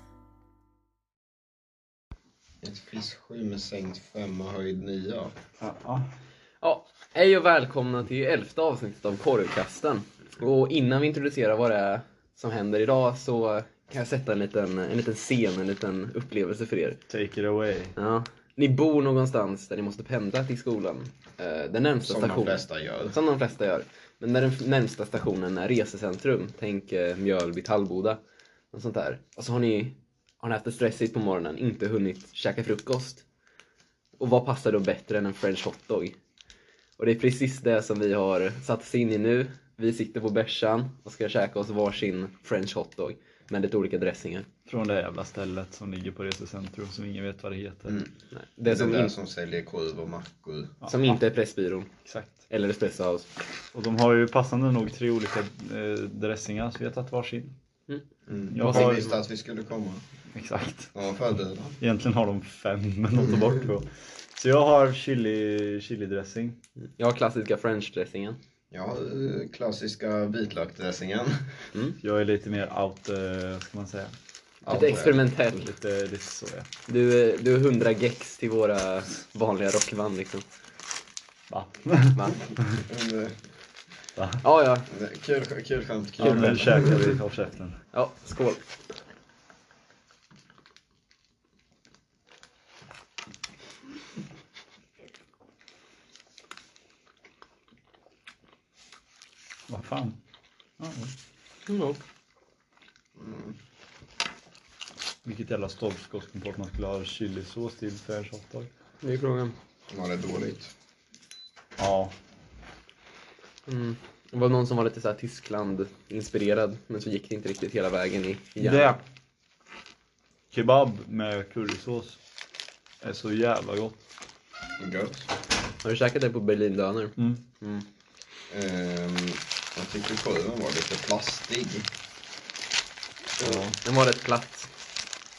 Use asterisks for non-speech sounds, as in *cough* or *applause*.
Ett fiskskjul med sänkt femma och höjd nia. Ja. Ja, hej och välkomna till elfte avsnittet av Korvkasten. Och innan vi introducerar vad det är som händer idag så kan jag sätta en liten, en liten scen, en liten upplevelse för er. Take it away. Ja. Ni bor någonstans där ni måste pendla till skolan. Eh, Den närmsta Som de stationen. flesta gör. Som de flesta gör. Men när den f- närmsta stationen är resecentrum, tänk eh, Mjölby, Tallboda, något sånt där. Och så har ni, har ni haft det stressigt på morgonen, inte hunnit käka frukost. Och vad passar då bättre än en french hotdog? Och det är precis det som vi har satt oss in i nu. Vi sitter på bärsan och ska käka oss varsin french hotdog med lite olika dressingar. Från det jävla stället som ligger på resecentrum som ingen vet vad det heter. Nej, Det Det är som, där in, Mm. som säljer korv och mackor. som inte är Pressbyrån Exakt. eller Espresso House. Och de har ju passande nog tre olika eh, dressingar så vi har tagit varsin. Mm. Jag Jag har- visste att vi skulle komma. Exakt. Ja, förberedda. Egentligen har de fem men de tar bort två. Så jag har chili, chili dressing. Jag har klassiska french dressingen. Jag har eh, klassiska vitlöksdressingen. Jag är lite mer out, eh, vad ska man säga? Lite experimentell. Lite, lite så ja. Du, du är 100 gex till våra vanliga rockband liksom. Va? *laughs* Va? Mm, eh, Va? Ja, ja. Kul, kul skämt. Kul Ja, nu skämt. käkar vi, håll käften. ja skål. Vad fan? Ja, Mm, vilket jävla stolpskottskomport man skulle ha chilisås till french hotdog. Det är frågan. Var det dåligt? Ja, Mm. Det var någon som var lite så här Tyskland-inspirerad, men så gick det inte riktigt hela vägen i i hjärnan. Det. Kebab med currysås. Är så jävla gott. Gött. Har du käkat det på Berlindöner? Mm. Ehm, jag tyckte korven var lite plastig. Ja. Den var rätt platt.